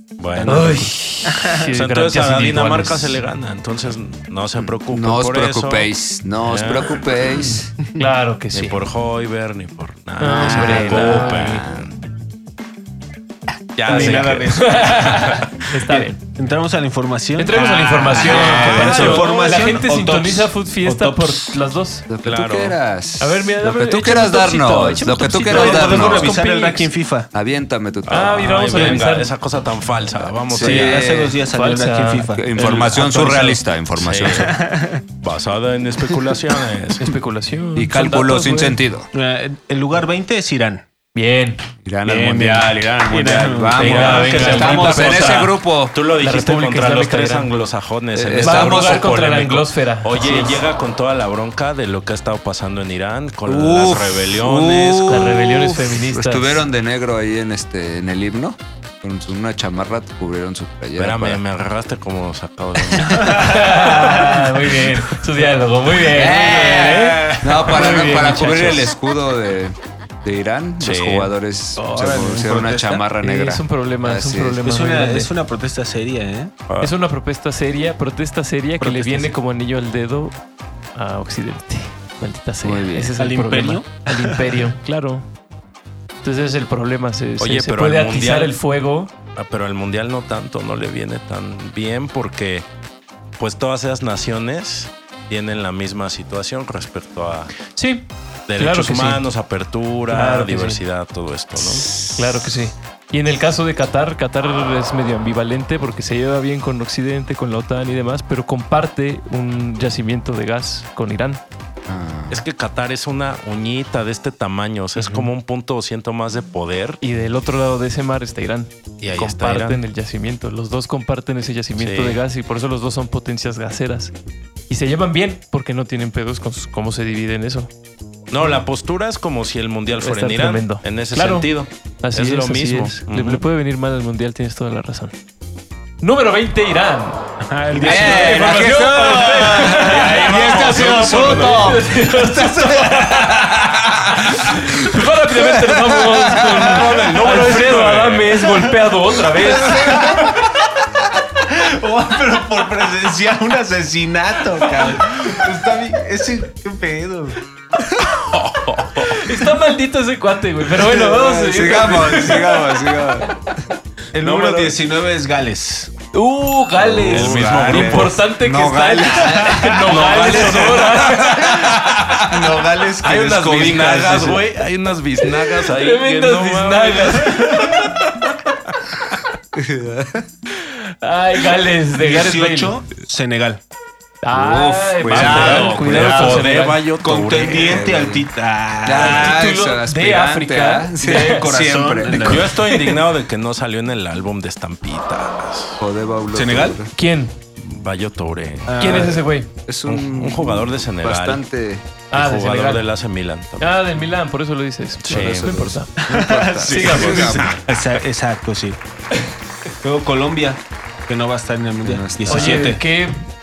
Bueno. Sí, O sea, entonces garantías a individuales. Dinamarca se le gana, entonces no se preocupen No os por eso, preocupéis, no os Ah. preocupéis. Claro que ni sí. por Hoiber, ni por nada. Ah, no se hombre, preocupen. Ya Ni sé nada que- de eso. Está bien. Entramos a la información. Entremos a la información. ah, que ah, para ah, eso, información La gente o sintoniza tops. Food Fiesta O por tops. las dos. Lo que Claro. tú quieras. A ver, mira, Lo dame- que tú échame quieras un topcito, darnos. échame Lo un que tú topcito. quieras Podemos Podemos darnos. revisar el Compix. ranking FIFA. Aviéntame tu Ah, mira, vamos a venga, revisar. esa cosa tan falsa. Vamos Sí. a Hace dos días salió el Falsa. ranking FIFA. Información El surrealista, catorce. información. Sí. surrealista. basada en especulaciones. Especulación. Y Son cálculos datos, sin güey. sentido. Eh, El lugar 20 es Irán. Bien. Irán al Bien, mundial, Irán al mundial. Irán. Vamos, Venga, que venga, estamos muy en famosa. ese grupo. Tú lo La dijiste República contra los Islámica tres de Irán. anglosajones. en Eh, este va a grupo jugar contra la polémico. anglosfera. Así Oye, es. llega con toda la bronca de lo que ha estado pasando en Irán, con Uf, las rebeliones. uf. con- Las rebeliones feministas. Estuvieron de negro ahí en este en el himno. Con su- una chamarra cubrieron su playera. Espérame, para- me agarraste como sacado de muy bien. Su diálogo. Muy bien. muy bien, ¿eh? No, para, Muy bien, para muchachos. cubrir el escudo de, de Irán, los Sí. jugadores se pusieron una ¿protesta? chamarra negra. Es un problema, es Así un es. problema. Es muy una, grande. es una protesta seria, ¿eh? Es una propuesta seria, protesta seria que le Protesta viene seria. como anillo al dedo a Occidente. Maldita sea. Muy bien. Ese es ¿Al el problema. imperio? Al imperio, claro. Entonces ese es el problema. Se, se- Oye, se pero puede al atizar mundial- el fuego. Ah, pero al mundial no tanto, no le viene tan bien porque pues todas esas naciones tienen la misma situación respecto a Sí, derechos que sí. humanos, apertura, Claro que sí. diversidad, todo esto, ¿no? claro que sí. Y en el caso de Qatar, Qatar es medio ambivalente porque se lleva bien con Occidente, con la OTAN y demás, pero comparte un yacimiento de gas con Irán. Ah, Es que Qatar es una uñita de este tamaño, o sea, es como un punto o ciento más de poder Y del otro lado de ese mar está Irán. y ahí está comparten Irán. el yacimiento. Los dos comparten ese yacimiento Sí. de gas y por eso los dos son potencias gaseras. Y se llevan bien porque no tienen pedos con sus- cómo se dividen eso. No, la postura es como si el mundial fuera Está en Irán, tremendo. en ese Claro. sentido. Así es, Es lo así mismo. es. Le, Ujú. le puede venir mal al mundial, tienes toda la razón. Número 20, Irán. el ¡Eh, aquí está! ¡Y este ha sido fruto! Rápidamente nos vamos con Alfredo Adame es golpeado otra vez. Oh, pero por presenciar un asesinato, cabrón. Está bien. Ese, qué pedo. Está maldito ese cuate, güey. Pero bueno, vamos a seguir. Sigamos, sigamos, sigamos. El número 19 es Gales. Uh, Gales. El mismo Lo grupo. importante que está Nogales. No Nogales, Sonora. No, Gales que Hay unas descobijas, biznagas, dice. güey. Hay unas biznagas ahí. que Tremendas no mames. biznagas. Ay, Gales, de Gales 18, Senegal. Ay, Uf, cuidado, cuidado, cuidado con Joder, Senegal. vaya Contendiente güey. al Ah, tita. Ya, título eso, de Ah, aspirante, África, ¿ah? de Sí, corazón. Siempre. Yo estoy indignado de que no salió en el álbum de estampitas. Joder, Baulo. ¿Senegal? ¿Quién? Bayo Touré. ¿Quién es ese güey? Es Un, un, un jugador de Senegal. Bastante. Ah, de jugador Senegal. del AC Milan. también. Ah, del Milán, por eso lo dices. Sí, Por por eso eso no lo pues, importa. Sigamos. Esa- Exacto, sí. Luego Colombia, que no va a estar en el mundial. No está. 17. Oye, qué